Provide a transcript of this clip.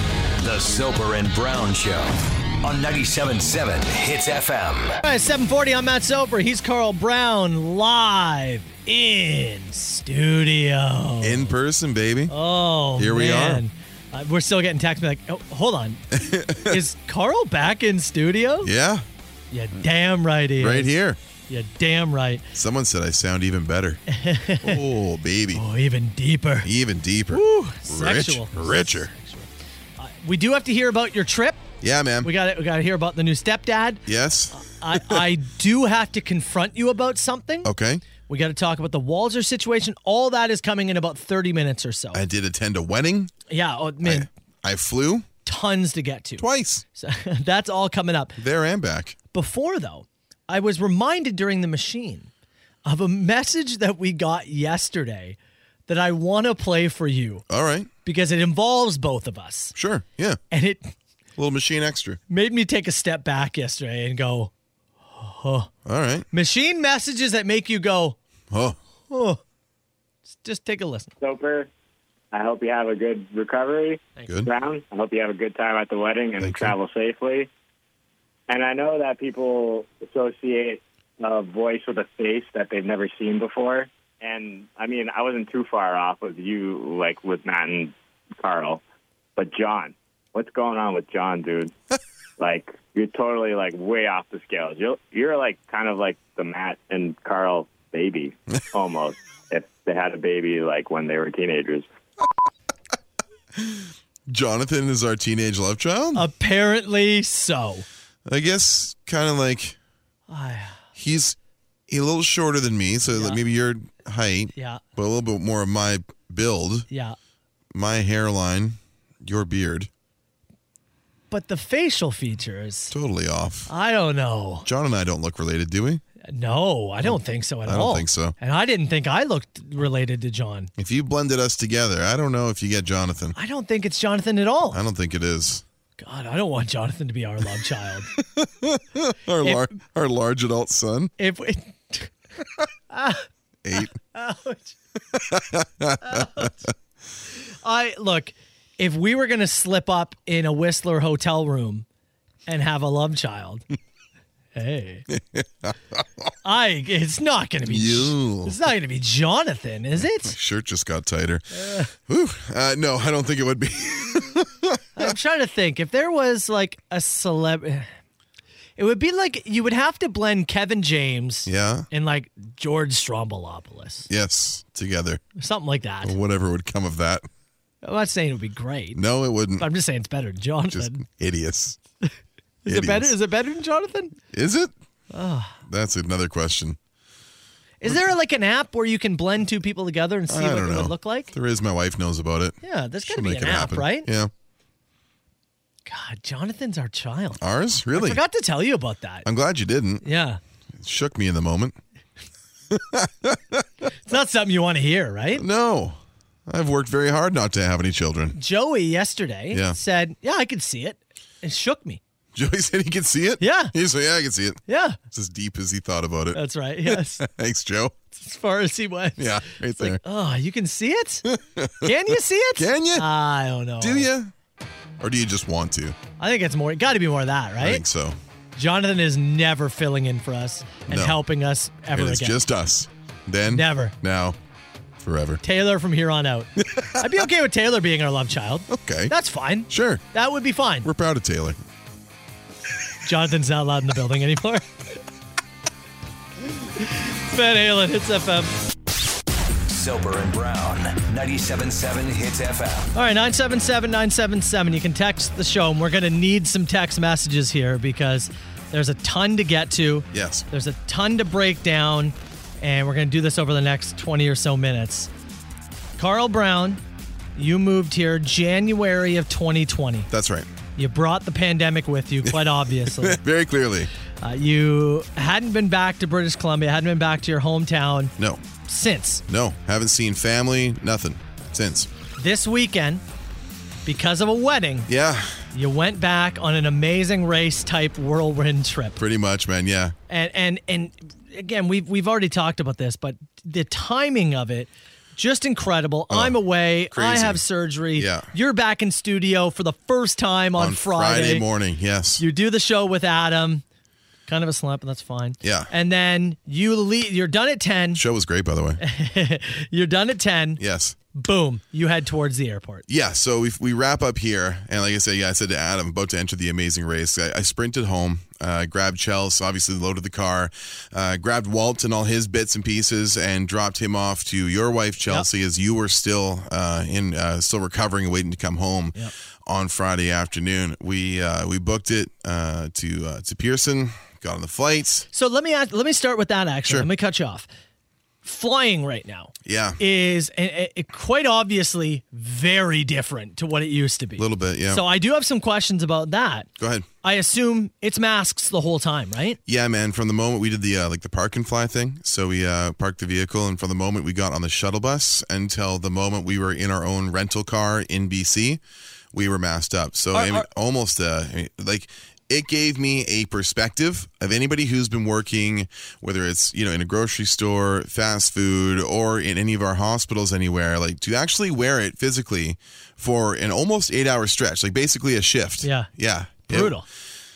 The Soper and Brown Show on 97.7 Hits FM. All right, 740. I'm Matt Soper. He's Carl Brown live in studio. In person, baby. Oh, Here we are. man. Uh, we're still getting text me like, oh, hold on. Is Carl back in studio? Yeah, Yeah, damn right he right is. here. Yeah, damn right. Someone said I sound even better. oh, baby. Oh, even deeper. Even deeper. Woo, Rich, sexual. richer. We do have to hear about your trip. Yeah, man. We got to we got to hear about the new stepdad. yes. I, I do have to confront you about something. Okay. We got to talk about the Walzer situation. All that is coming in about 30 minutes or so. I did attend a wedding. yeah, oh, man, I flew tons to get to. twice, So that's all coming up. there and back. Before though, I was reminded during the machine of a message that we got yesterday that I want to play for you All right. because it involves both of us. Sure. Yeah. And it little machine extra. made me take a step back yesterday and go, All right. machine messages that make you go, Oh, just take a listen. Soper. I hope you have a good recovery, good. Brown. I hope you have a good time at the wedding and Thank you. travel safely. And I know that people associate a voice with a face that they've never seen before. And I mean, I wasn't too far off with you, like with Matt and Carl, but John, what's going on with John, dude? like you're totally like way off the scales. You're you're like kind of like the Matt and Carl baby almost. if they had a baby like when they were teenagers. Jonathan is our teenage love child. Uh, Apparently so. I guess kind of like I- he's a little shorter than me, so like maybe your height, yeah, but a little bit more of my build, yeah. my hairline, your beard, But the facial features, totally off. I don't know. John and I don't look related, do we? No, I don't think so at I don't all. think so. And I didn't think I looked related to John. If you blended us together, I don't know if you get Jonathan. I don't think it's Jonathan at all. I don't think it is. God, I don't want Jonathan to be our love child. Our, lar- our large adult son, if we, eight. ouch. Ouch. I look, if we were gonna slip up in a Whistler hotel room and have a love child, hey, I it's not gonna be You. it's not gonna be Jonathan, is it? Shirt just got tighter. Eh. Whew. Uh, no, I don't think it would be. I'm trying to think. If there was like a celeb, it would be like you would have to blend Kevin James yeah. and like George Strombolopoulos, Yes, together. something like that. Whatever would come of that. I'm not saying it would be great. No, it wouldn't. But I'm just saying it's better than Just Jonathan. hideous. is it better? Is it better than Jonathan? Is it? That's another question. Is there like an app where you can blend two people together and see I what it don't know. would look like? There is. My wife knows about it. Yeah, there's got to She'll be make an it app, happen. right? Yeah. God, Jonathan's our child. Ours? Really? Forgot to tell you about that. I'm glad you didn't. yeah, It shook me in the moment. it's not something you want to hear, right? No, I've worked very hard not to have any children. Joey yesterday Yeah. said, "Yeah, I could see it." It shook me. Joey said he could see it. Yeah. Uh, He's like, yeah, I can see it. Yeah, It's as deep as he thought about it. that's right. Yes, Thanks, Joe. as far as he went. Yeah, right there. Oh, you can see it? Can you see it? Can you? I don't know. do you? Or do you just want to? I think it's more. Got to be more of that, I right? think so. Jonathan is never filling in for us and No. helping us ever And it's again. just us. Then, Never. now, forever. Taylor from here on out. I'd be okay with Taylor being our love child. Okay. That's fine. sure. That would be fine. We're proud of Taylor. Jonathan's not allowed in the building anymore. Van Halen, hits FM. Soper and Brown, 97.7 Hits FM. All right, 977 977. You can text the show, and we're going to need some text messages here because there's a ton to get to. Yes. There's a ton to break down, and we're going to do this over the next 20 or so minutes. Carl Brown, you moved here January of 2020. That's right. You brought the pandemic with you, quite obviously. Very clearly. Uh, you hadn't been back to British Columbia, hadn't been back to your hometown No, since. no. Haven't seen family, nothing since. This weekend, because of a wedding. Yeah. You went back on an amazing race type whirlwind trip. Pretty much, man. Yeah. And and and again, we've we've already talked about this, but the timing of it just incredible. I'm away. I Oh, crazy. have surgery. Yeah. You're back in studio for the first time on, morning. Yes. You do the show with Adam. Kind of a slump, but that's fine. Yeah. And then you leave. You're done at ten. Show was great, by the way. You're done at ten. Yes. Boom. You head towards the airport. Yeah, so we, we wrap up here. And like I said, yeah, I said to Adam, about to enter the amazing race. I, I sprinted home, uh, grabbed Chels, obviously loaded the car, uh, grabbed Walt and all his bits and pieces, and dropped him off to your wife, Chelsea, as you were still uh, in uh, still recovering and waiting to come home. On Friday afternoon, we uh, we booked it uh, to uh, to Pearson. Got on the flights. So let me ask, let me start with that. Actually, let me cut you off. Flying right now Yeah, is eh, eh, quite obviously very different to what it used to be. a little bit. Yeah. So I do have some questions about that. Go ahead. I assume it's masks the whole time, right? Yeah, man. From the moment we did the uh, like the park and fly thing, so we uh, parked the vehicle, and from the moment we got on the shuttle bus until the moment we were in our own rental car in BC, we were masked up. So I mean, almost uh, I mean, like it gave me a perspective of anybody who's been working, whether it's you know in a grocery store, fast food, or in any of our hospitals anywhere, like to actually wear it physically for an almost eight hour stretch, like basically a shift. Yeah. Yeah. It- Brutal.